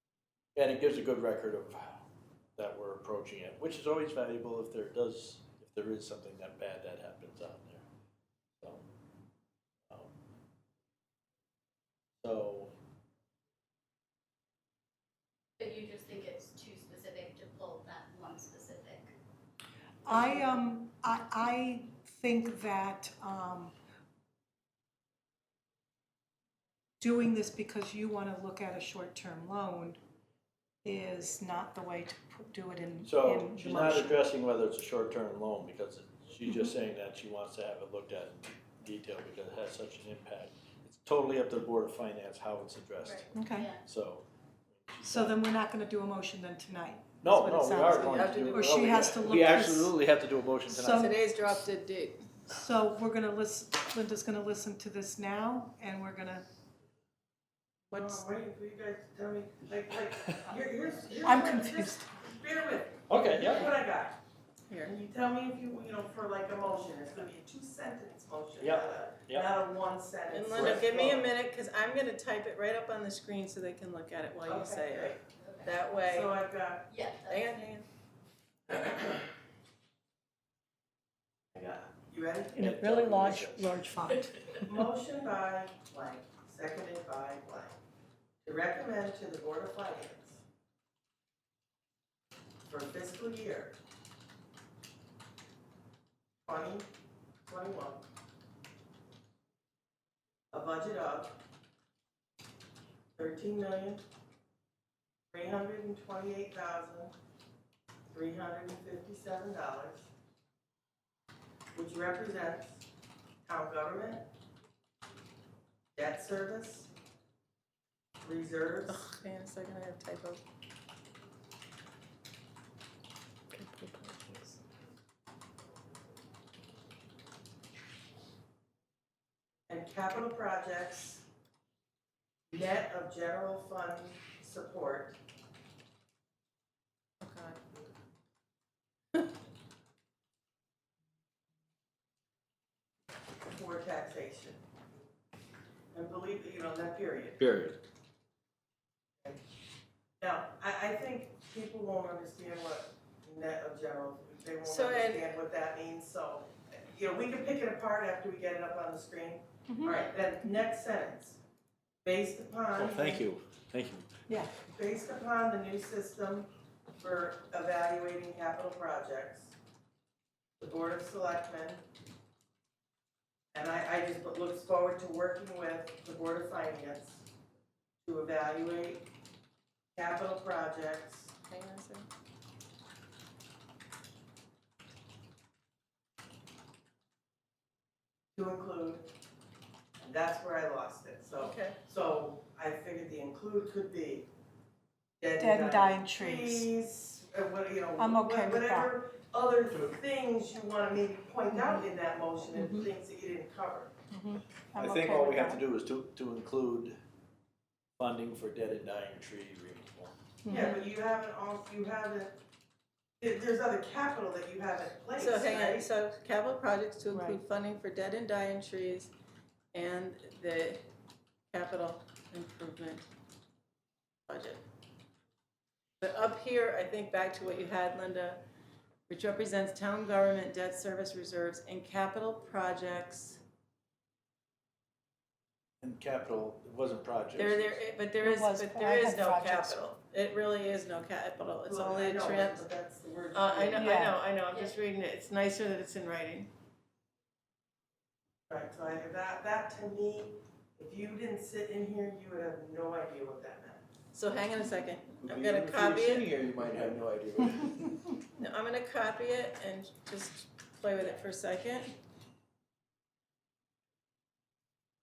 And it gives a good record of that we're approaching it, which is always valuable if there does, if there is something that bad that happens out there. So, um, so But you just think it's too specific to pull that one specific. I, um, I, I think that, um, doing this because you wanna look at a short-term loan is not the way to pu- do it in, So in the she's not motion. addressing whether it's a short-term loan because it- she's just saying that she wants to have it looked at in detail because it has such an impact. It's totally up to the Board of Finance how it's addressed, Okay, Yeah. so. she's so not- then we're not gonna do a motion then tonight. No, what it no, we sounds are going like. to do. Or no, she we- has to look We this- absolutely have to do a motion So- tonight. Today's drop dead date. So we're gonna listen, Linda's gonna listen to this now and we're gonna, No, what's, I'm waiting for Oh, you guys to tell me, like, like, here- here's, Oh. here's. I'm what- confused. just Bear with, Okay, here's yeah, what I got. Here. And you tell me if you, you know, for like a motion, it's gonna be a two sentence motion, Yep, not a, yep. not a one sentence. And Linda, Right. give me a minute, because I'm gonna type it right up on the screen so they can look at it while you Okay, say it. Okay. That great. way, So I've got, Yeah. hang on, hang on. I got, you ready? in a really large, large font. Motion by blank, seconded by blank, to recommend to the Board of Finance for fiscal year twenty twenty-one, a budget of thirteen million, three hundred and twenty-eight thousand, three hundred and fifty-seven dollars, which represents town government, debt service, reserves, Ugh, Hang on a second, I have typos. and capital projects, net of general fund support, Oh, God. for taxation. And believe, that, you know, that period. Period. Now, I, I think people won't understand what net of general, they won't So, and- understand what that means, so, you know, we can pick it apart after we get it up on the screen. All right, then, next sentence, based upon. Well, thank you, thank you. Based upon the new system for evaluating capital projects, the Board of Selectmen, and I, I just looks forward to working with the Board of Finance to evaluate capital projects Hang on a second. to include, and that's where I lost it, so, Okay, so I figured the include could be dead Dead and and dying dying trees. trees, uh, what, you know, I'm wha- okay with that. whatever other things you wanna maybe point Mm-hmm. out in that motion and things that you didn't cover. I'm I think okay all with we have to that. do is to, to include funding for dead and dying tree removal. Mm-hmm. Yeah, but you haven't all, you haven't, there, there's other capital that you haven't placed, so hang on, right? so capital projects to include Right. funding for dead and dying trees and the capital improvement budget. But up here, I think back to what you had, Linda, which represents town government debt service reserves and capital projects. And capital, it wasn't projects. There, there, eh, but there It is, was- but I there is had no projects. capital. It really is no capital. It's Well, only I a know, trans, But that's the word. uh, I know, I Yeah. know, I know. I'm just reading it. It's nicer that it's in writing. Right, so I, that, that to me, if you didn't sit in here, you would have no idea what that meant. So hang on a second. I'm Even gonna if you were copy it. sitting here, you might have no idea. No, I'm gonna copy it and just play with it for a second.